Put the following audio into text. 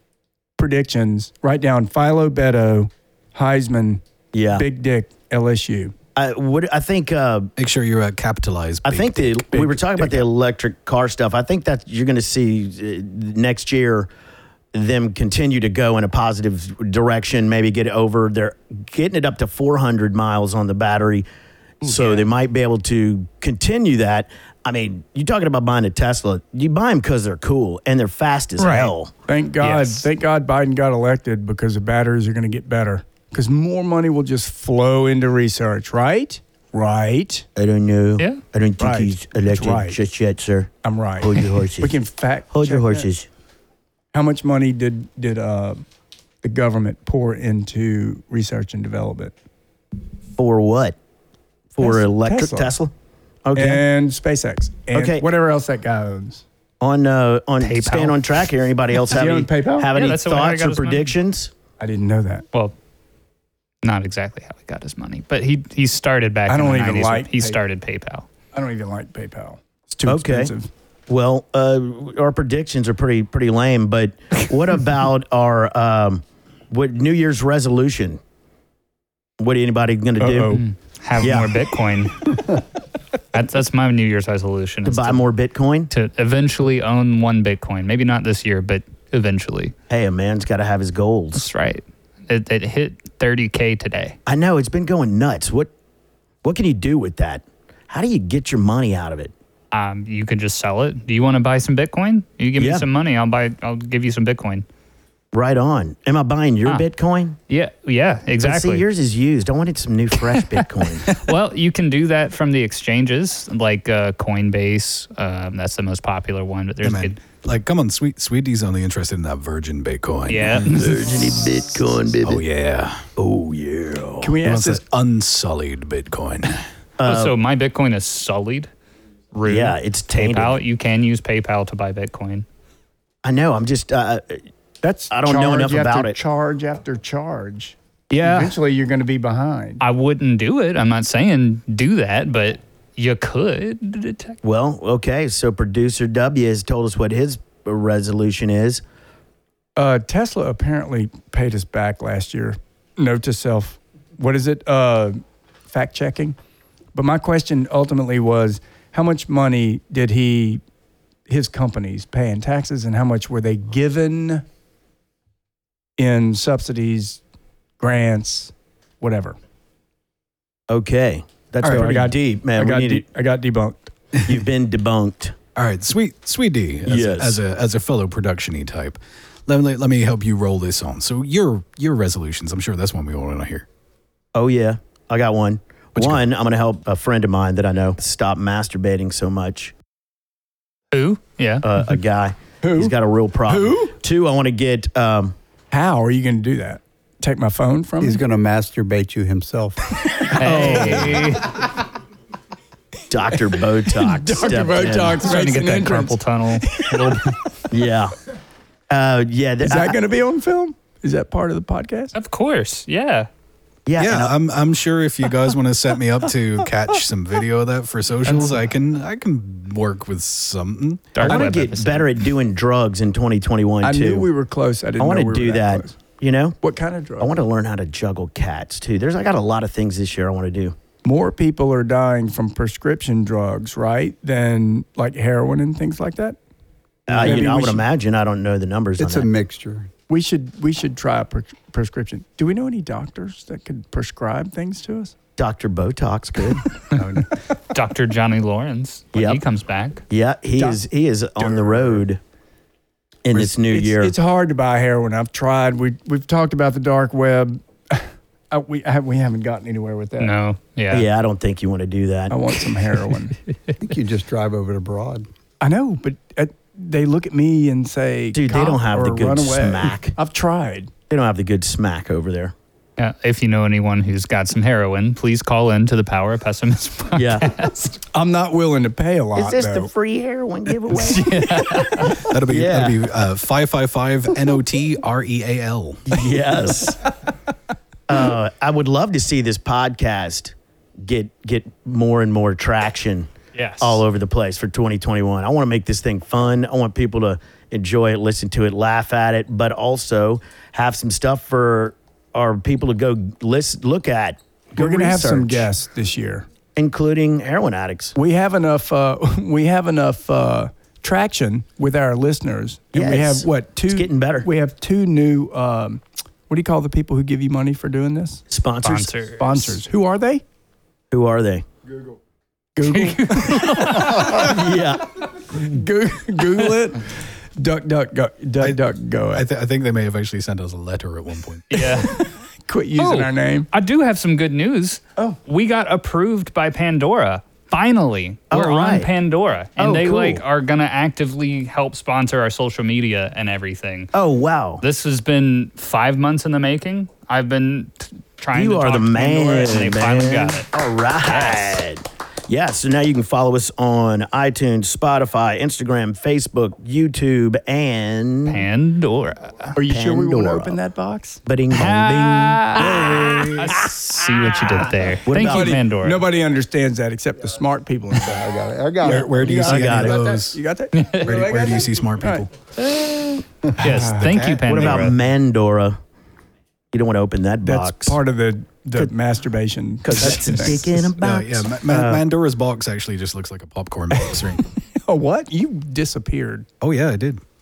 predictions, write down Philo Beto, Heisman, Yeah. Big Dick, LSU. I, what, I think uh, Make sure you're uh, capitalized. I think big the, we were talking about the electric car stuff. I think that you're going to see uh, next year them continue to go in a positive direction. Maybe get over. They're getting it up to 400 miles on the battery, so they might be able to continue that. I mean, you're talking about buying a Tesla. You buy them because they're cool and they're fast as hell. Thank God. Yes. Thank God Biden got elected because the batteries are going to get better because more money will just flow into research, right? Right. I don't know. Yeah. I don't think Right. he's That's elected right. just yet, sir. I'm right. Hold your horses. we can fact. Hold your check that. horses. How much money did did uh, the government pour into research and development For what? For Tes- electric Tesla. Tesla. Okay. and SpaceX and Okay. whatever else that guy owns? on uh, on PayPal. staying on track here. Anybody else have he any, own PayPal? have Yeah, any that's the way I thoughts got or his money. predictions? I didn't know that. Well, not exactly how he got his money, but he he started back I in don't the even 90s. with- like he PayPal. started PayPal. I don't even like PayPal. It's too Okay. expensive. Well, uh, our predictions are pretty pretty lame. But what about our um, what New Year's resolution? What anybody going to Uh-oh. do Mm. Have Yeah. more Bitcoin. that's, that's my New Year's resolution. to is buy more Bitcoin? to eventually own one Bitcoin. Maybe not this year, but eventually. Hey, a man's got to have his goals. That's right. It, it hit 30K today. I know it's been going nuts. What what can you do with that? How do you get your money out of it? um, you could just sell it. Do you want to buy some Bitcoin? You give Yeah. me some money, I'll buy. I'll give you some Bitcoin. Right on. Am I buying your Ah, Bitcoin? Yeah, yeah, But See, exactly. yours is used. I wanted some new fresh Bitcoin. well, you can do that from the exchanges like uh, Coinbase. Um, that's the most popular one, but Yeah, there's man. good. Like, come on, sweet, sweetie's only interested in that virgin Bitcoin. Yeah, Virginity Bitcoin, baby. Oh yeah. Oh yeah. Can we He ask wants this? this unsullied Bitcoin. Oh, so my Bitcoin is sullied. Rude. Yeah, it's tainted. PayPal. You can use PayPal to buy Bitcoin. I know. I'm just. Uh, That's I don't know charge enough after about it. Charge after charge. Yeah, Eventually, you're going to be behind. I wouldn't do it. I'm not saying do that, but you could. well, okay. So producer W has told us what his resolution is. Uh, Tesla apparently paid us back last year. Note to self. What is it? Uh, fact checking. But my question ultimately was how much money did he, his companies, pay in taxes and how much were they given in subsidies, grants, whatever? Okay, that's All right, pretty I got- deep, I man. got, We need de- I got debunked. it. You've been debunked. All right, sweet, sweet D, as, Yes. as a as a fellow productiony type, Let me let me help you roll this on. So your your resolutions. I'm sure that's one we all want to hear. Oh yeah, I got one. one, I'm gonna help a friend of mine that I know stop masturbating so much. Who? Yeah. Uh, a guy. Who? He's got a real problem. Who? Two, I want to get. Um, How are you going to do that? Take my phone from He's me? going to masturbate you himself. hey. Oh. Dr. Botox. Dr. stepped Botox Starting to makes get an that entrance. carpal tunnel. It'll- in. Yeah. Uh, yeah. th- Is I- that going to be on film? Is that part of the podcast? of course. Yeah. yeah. and Yeah, I- I'm I'm sure if you guys want to set me up to catch some video of that for socials, I can I can work with something. Dark I want web to get episode. better at doing drugs in 2021 I too. knew we were close. I didn't I want know to we were do that. close. You know, What kind of drug? I want to learn how to juggle cats too. There's I got a lot of things this year I want to do. More people are dying from prescription drugs, right? Than like heroin and things like that. Uh, Maybe you know, I we would should- imagine. I don't know the numbers. It's on a that. mixture. We should we should try a pres- prescription. Do we know any doctors that could prescribe things to us? Dr. Botox good. Dr. Johnny Lawrence when he Yep. comes back. yeah, he Doc- is he is on the road in this new it's, year. It's hard to buy heroin. I've tried. We we've talked about the dark web. I, we I, have- we haven't gotten anywhere with that. No. Yeah. yeah, I don't think you want to do that. I want some heroin. I think you just drive over to Broad. I know, but uh they look at me and say, Dude, they "Cop don't have the or good run away." smack. I've tried. They don't have the good smack over there. Uh, if you know anyone who's got some heroin, please call in to the Power of Pessimist podcast. Yeah, I'm not willing to pay a lot. though. free heroin giveaway? That'll be Yeah. that'll be uh, five five five n o t r e a l. yes. Uh, I would love to see this podcast get get more and more traction. Yes. all over the place for 2021. I want to make this thing fun. I want people to enjoy it, listen to it, laugh at it, but also have some stuff for our people to go listen, look at. go We're going to have some research, guests this year. including heroin addicts. We have enough. Uh, we have enough uh, traction with our listeners, and we Yes. have what two? It's getting better. We have two new. Um, what do you call the people who give you money for doing this? Sponsors, Sponsor. Sponsors. Who are they? who are they? Google. yeah, Google, Google it. Duck, duck, go, duck, I- duck, go. I, I th- I think they may have actually sent us a letter at one point. Yeah. quit using our name. Oh, I do have some good news. Oh. We got approved by Pandora. Finally, Oh, we're on right. Pandora, and Oh, they cool. like are gonna actively help sponsor our social media and everything. Oh wow, This has been five months in the making. I've been t- trying. you to are talk the to man. Pandora, and they finally man. got it. All right. Yeah, so now you can follow us on iTunes, Spotify, Instagram, Facebook, YouTube, and Pandora. Are you sure we want to Pandora. open that box? Ba-ding, bong, bing. I see what you did there. Thank about- you, Pandora. Nobody understands that except the smart people. in town. I got it. I got Where, it. where do you see any got of it. those? You got that? Where, Where do, where do you see smart people? Yes, thank you, What Pandora. about Mandora? You don't want to open that That's box. part of the the masturbation. because that's a dick in a Yeah, box. yeah. Ma- Ma- Mandora's box actually just looks like a popcorn box ring. Oh, what? You disappeared. Oh yeah, I did.